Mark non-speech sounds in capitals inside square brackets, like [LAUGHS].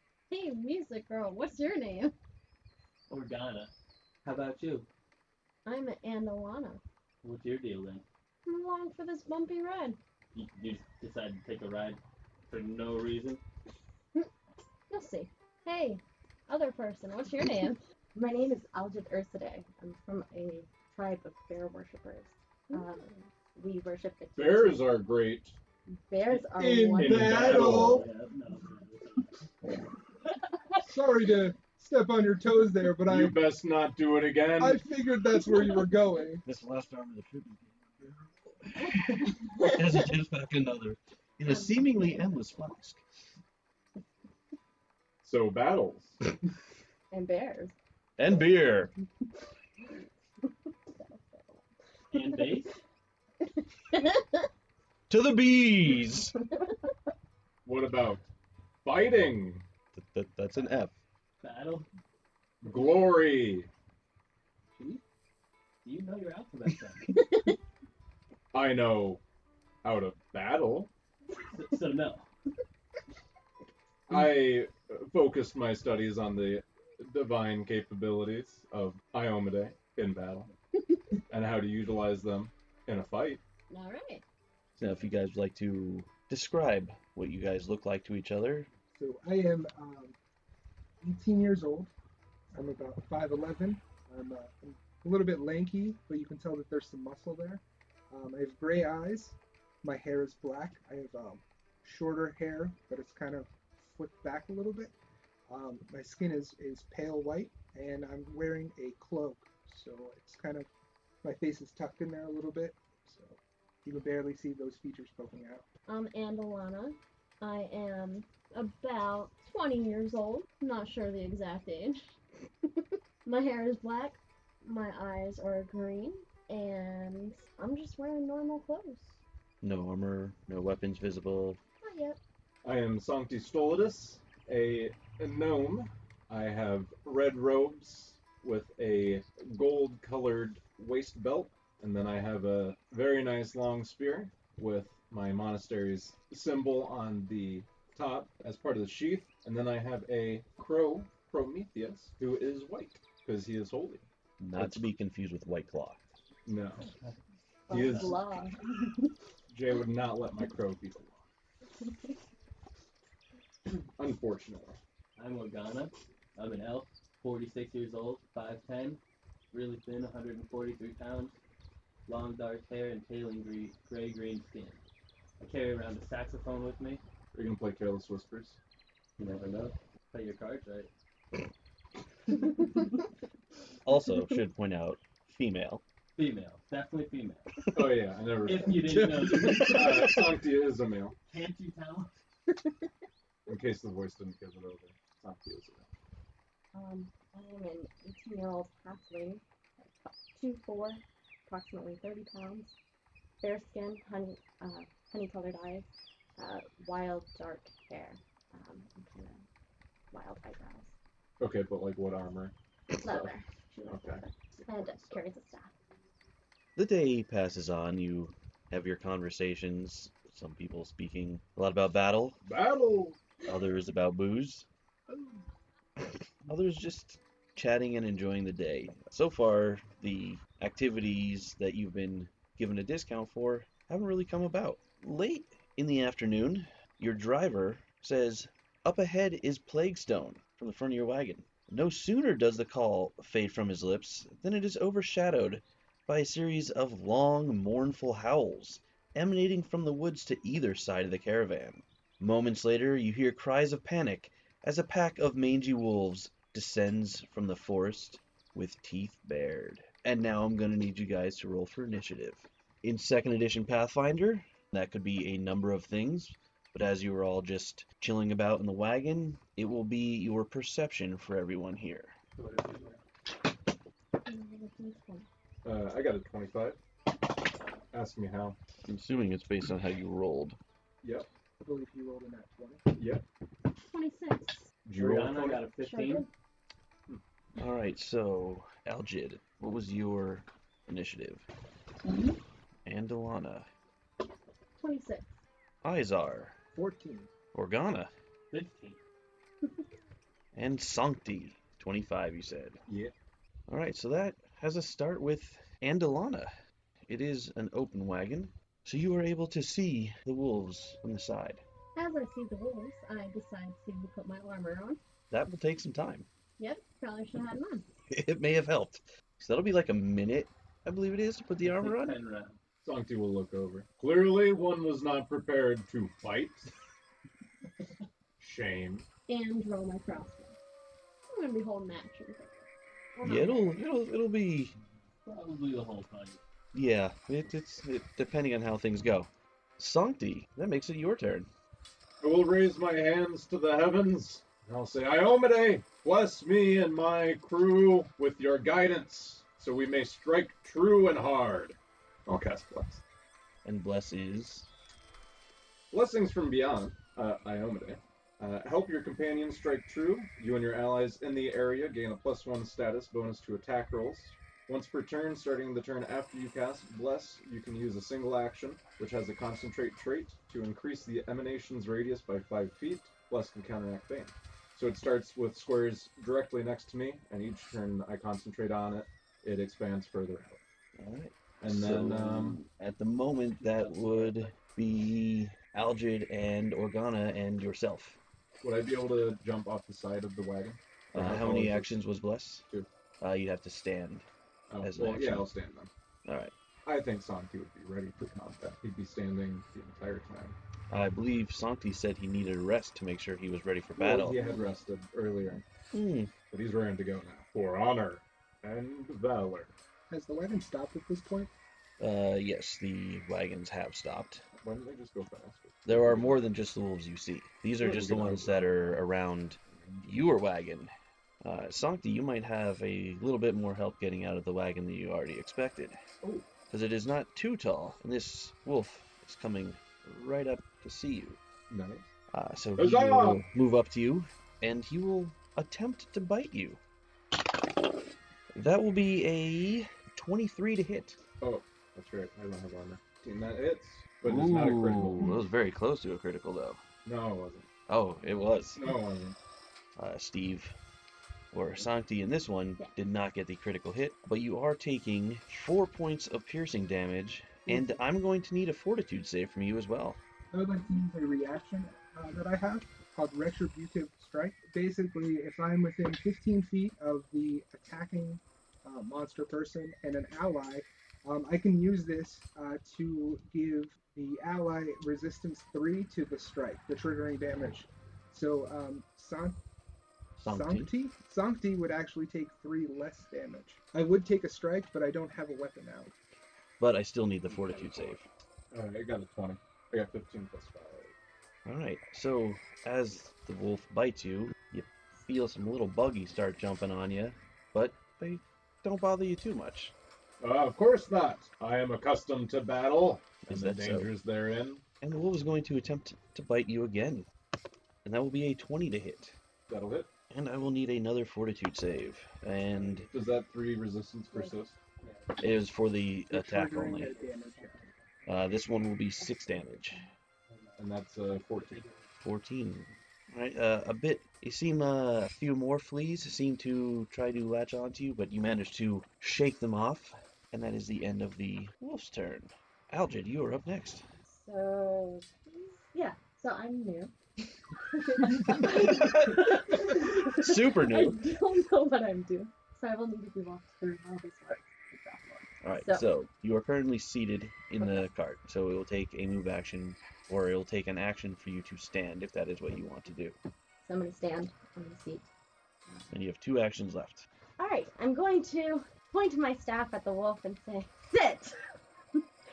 Hey, music girl, what's your name? Organa. How about you? I'm Annalana. What's your deal then? Come along for this bumpy ride. You, you just decided to take a ride for no reason? You'll see. Hey, other person, what's your name? [LAUGHS] My name is Aljit Ursiday. I'm from a tribe of bear worshippers. Hmm. Um, we worship the Bears are great. Bears are In wonderful. battle. Yeah, no, no. Sorry to step on your toes there, but you I best not do it again. I figured that's where you were going. This last arm of the tribute [LAUGHS] as it tips back another in a seemingly endless flask. So battles. And bears. And beer. And base? To the bees! What about fighting? Th- th- that's an F. Battle? Glory. Do you know your alphabet then? I know how to battle. so, so no. I focused my studies on the divine capabilities of Iomade in battle and how to utilize them in a fight. All right. So if you guys would like to describe what you guys look like to each other, So I am um, 18 years old. I'm about 5'11. I'm, uh, I'm a little bit lanky, but you can tell that there's some muscle there. Um, I have gray eyes. My hair is black. I have um, shorter hair, but it's kind of flipped back a little bit. Um, my skin is, is pale white, and I'm wearing a cloak. So it's kind of, my face is tucked in there a little bit. So you can barely see those features poking out. I'm Andalana. I am about 20 years old. Not sure the exact age. [LAUGHS] my hair is black. My eyes are green. And I'm just wearing normal clothes. no armor, no weapons visible. Not yet. I am Sancti Stolidus, a gnome. I have red robes with a gold colored waist belt, and then I have a very nice long spear with my monastery's symbol on the top as part of the sheath, and then I have a crow, Prometheus, who is white because he is holy. Not to be confused with White Claw. No, Oh, Yes. blah. Jay would not let my crow be alone. Unfortunately. I'm Organa. I'm an elf, 46 years old, 5'10, really thin, 143 pounds, long dark hair and paling gray, gray green skin. I carry around a saxophone with me. Are you going to play Careless Whispers? You never know. Play your cards right. Um, Also, should point out, female. Female, definitely female. Oh yeah, I never. [LAUGHS] If you didn't know, uh, Sanctia is a male. [LAUGHS] can't you tell? In case the voice didn't give it over, Sanctia is a male. Um, I am an 18 year old halfling, 2'4, approximately 30 pounds, fair skin, honey, uh, honey colored eyes, uh, wild dark hair, um, and kind of wild eyebrows, Okay, but like what armor? leather, she wears Okay. leather, and carries a staff. The day passes on, you have your conversations, some people speaking a lot about battle, Battle. others about booze, others just chatting and enjoying the day. So far, the activities that you've been given a discount for haven't really come about. Late in the afternoon, your driver says, Up ahead is Plaguestone from the front of your wagon. No sooner does the call fade from his lips than it is overshadowed by a series of long, mournful howls emanating from the woods to either side of the caravan. Moments later, you hear cries of panic as a pack of mangy wolves descends from the forest with teeth bared. And now I'm going to need you guys to roll for initiative. In second edition Pathfinder, that could be a number of things, but as you were all just chilling about in the wagon, it will be your perception for everyone here. Uh, I got a twenty-five. Ask me how. I'm assuming it's based on how you rolled. I believe you rolled in that 20. Yep. 26. Did you roll a Organa 20? got a 15. All right, so Aljid, what was your initiative? And Delana, 26. Izar, 14. Organa, 15. and Sancti. 25, you said. Yeah. All right, so that has us start with Andalana. It is an open wagon, so you are able to see the wolves on the side. As I see the wolves, I decide to put my armor on. That will take some time. [LAUGHS] Yep, probably should have had mine. It may have helped. So that'll be like a minute, I believe it is, to put the Took armor on. [LAUGHS] 10 rounds. Sancti will look over. Clearly, one was not prepared to fight. [LAUGHS] Shame. And roll my crossbow. I'm gonna be holding that tree. Or Yeah, not. it'll it'll it'll be Probably the whole fight. yeah. It, it's it, depending on how things go. Sancti, that makes it your turn. I will raise my hands to the heavens, and I'll say, Iomade, bless me and my crew with your guidance, so we may strike true and hard. I'll cast Bless. And bless is Blessings from beyond, uh, Iomade. Uh, help your companion strike true. You and your allies in the area gain a plus one status bonus to attack rolls. Once per turn, starting the turn after you cast Bless, you can use a single action, which has a concentrate trait, to increase the emanation's radius by 5 feet. Bless can counteract Bane. So it starts with squares directly next to me, and each turn I concentrate on it, it expands further out. all right. And then, um, at the moment, that would be Algid and Organa and yourself. would I be able to jump off the side of the wagon? Or Uh, how how tall many is it? actions was bless? Two. Uh, you'd have to stand. Oh, as an well, yeah, action. I'll stand then. All right. I think Sankey would be ready for combat. He'd be standing the entire time. I believe Sancti said he needed a rest to make sure he was ready for Well, battle. he had rested earlier, Hmm. but he's raring to go now. For honor and valor. Has the wagon stopped at this point? Uh, yes, the wagons have stopped. Why did I just go faster? There are more than just the wolves you see. These are Sure, just the we can ones over- that are around your wagon. Uh, Sancti, you might have a little bit more help getting out of the wagon than you already expected. Oh. Because it is not too tall, and this wolf is coming right up to see you. Nice. Uh, so he Huzzah! will move up to you, and he will attempt to bite you. That will be a 23 to hit. Oh, that's right. I don't have armor. And that hits, but it's not a Ooh, That critical. was very close to a critical, though. No, it wasn't. Oh, it was. No, it wasn't. Uh, Steve or Sancti in this one Yeah. did not get the critical hit, but you are taking four points of piercing damage, and I'm going to need a fortitude save from you as well. I would like to use a reaction uh, that I have called Retributive Strike. Basically, if I'm within 15 feet of the attacking uh, monster person and an ally, um, I can use this uh, to give the ally resistance 3 to the strike, the triggering damage. So, um, San- Sancti. Sancti? Sancti would actually take 3 less damage. I would take a strike, but I don't have a weapon out. But I still need the fortitude save. Uh, I got a 20. I got 15 plus 5. All right. So as the wolf bites you, you feel some little buggies start jumping on you, but they don't bother you too much. Uh, of course not. I am accustomed to battle and Is the that so? dangers therein. And the wolf is going to attempt to bite you again, and that will be a 20 to hit. That'll hit. And I will need another fortitude save, and Does that 3 resistance persist? it is for the The attack triggering only. that damage, yeah. Uh, this one will be six damage. And that's uh, 14. 14. Right, uh, a bit. You seem uh, a few more fleas seem to try to latch onto you, but you manage to shake them off, and that is the end of the wolf's turn. Algid, you are up next. So, yeah. So I'm new. Super I [LAUGHS] new. don't know what I'm doing. So I will need to be walked through how this works. exactly. All right, So- so you are currently seated in the cart, so it will take a move action, or it will take an action for you to stand if that is what you want to do. So I'm gonna stand on the seat. And you have two actions left. All right, I'm going to point my staff at the wolf and say, "Sit," [LAUGHS]